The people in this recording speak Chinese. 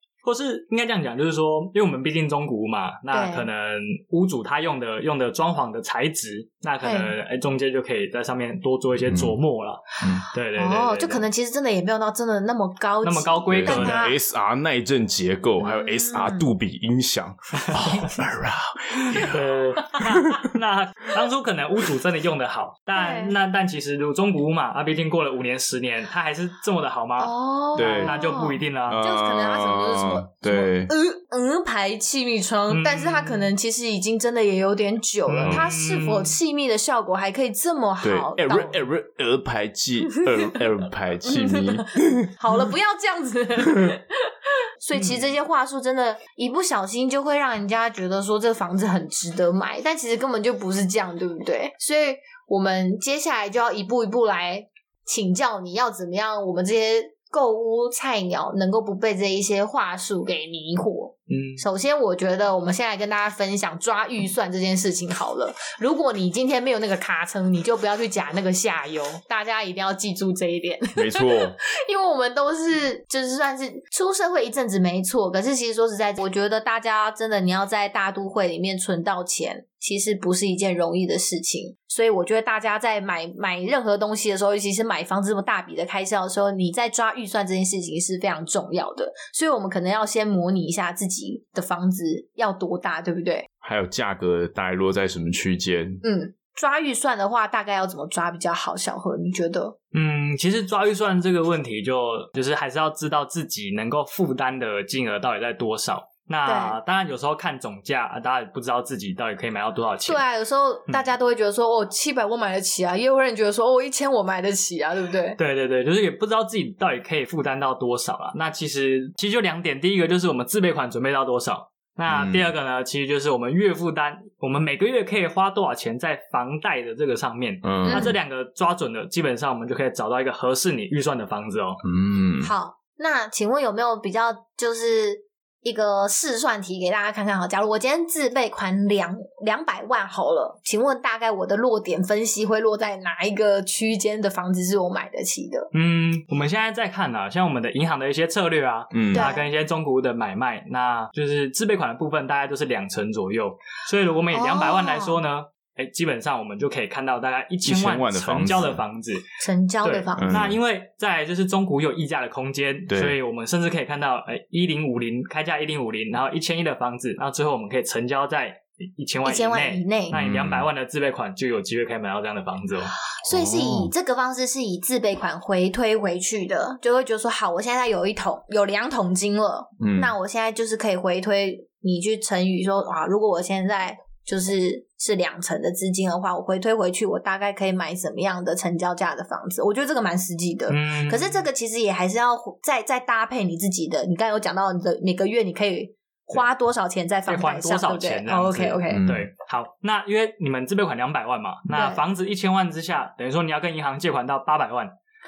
或是应该这样讲，就是说，因为我们毕竟中古屋嘛，那对可能屋主他用的用的装潢的材质，那可能哎中间就可以在上面多做一些琢磨了。嗯嗯对对对哦，对就可能其实真的也没有到真的那么高级，那么高规格但它的， SR 耐震结构，还有嗯 SR 杜比音响。对，那那当初可能屋主真的用的好，但对那但其实如果中古屋嘛，啊，毕竟过了五年十年，它还是这么的好吗？哦，对那就不一。定啦。呃啊就是可能它什么就是什么啊对，鹅鹅牌气密窗，嗯但是它可能其实已经真的也有点久了，嗯它是否气密的效果还可以这么好对，到？哎耳耳耳排气，耳 耳排气咪。好了，不要这样子。所以其实这些话术真的，一不小心就会让人家觉得说这房子很值得买，但其实根本就不是这样，对不对？所以我们接下来就要一步一步来请教你要怎么样，我们这些购屋菜鸟能够不被这一些话术给迷惑。嗯，首先，我觉得我们现在跟大家分享抓预算这件事情好了。如果你今天没有那个卡层，你就不要去夹那个下游，大家一定要记住这一点。没错，因为我们都是就是算是出社会一阵子没错，可是其实说实在，我觉得大家真的你要在大都会里面存到钱，其实不是一件容易的事情。所以我觉得大家在买买任何东西的时候，尤其是买房子这么大笔的开销的时候，你在抓预算这件事情是非常重要的。所以我们可能要先模拟一下自己的房子要多大，对不对？还有价格大概落在什么区间？嗯，抓预算的话，大概要怎么抓比较好？小何，你觉得？嗯，其实抓预算这个问题就，就是还是要知道自己能够负担的金额到底在多少。那当然有时候看总价，啊大家也不知道自己到底可以买到多少钱。对啊，有时候大家都会觉得说，哦，七百我买得起啊，也有人觉得说，哦，一千我买得起啊，对不对？对对对，就是也不知道自己到底可以负担到多少啦。那其实其实就两点，第一个就是我们自备款准备到多少，那嗯第二个呢，其实就是我们月负担，我们每个月可以花多少钱在房贷的这个上面。那嗯这两个抓准了，基本上我们就可以找到一个合适你预算的房子哦。嗯，好，那请问有没有比较就是一个试算题给大家看看？好，假如我今天自备款两两百万好了，请问大概我的落点分析会落在哪一个区间的房子是我买得起的？嗯，我们现在在看啊，像我们的银行的一些策略啊，嗯对那跟一些中古屋的买卖，那就是自备款的部分大概就是两成左右。所以如果我们以哦两百万来说呢，哎、基本上我们就可以看到大概一千1000万的房子成交的房子。成交对的房嗯子，那因为再来就是中古有溢价的空间，对所以我们甚至可以看到，哎、1一零五零开价一零五零，然后一千一的房子，然后最后我们可以成交在一千万一千万内。以内，那你两嗯百万的自备款就有机会可以买到这样的房子哦。所以是以哦这个方式是以自备款回推回去的，就会觉得说，好，我现在有一桶有两桶金了，嗯那我现在就是可以回推你去乘以说啊，如果我现在就是是两成的资金的话，我回推回去，我大概可以买什么样的成交价的房子？我觉得这个蛮实际的。嗯，可是这个其实也还是要再再搭配你自己的，你刚才有讲到你的每个月你可以花多少钱在房可以花贷多上，对少不对哦钱这样子 o k OK，、嗯对，好，那因为你们自备款两百万嘛，那对房子一千万之下，等于说你要跟银行借款到八百万，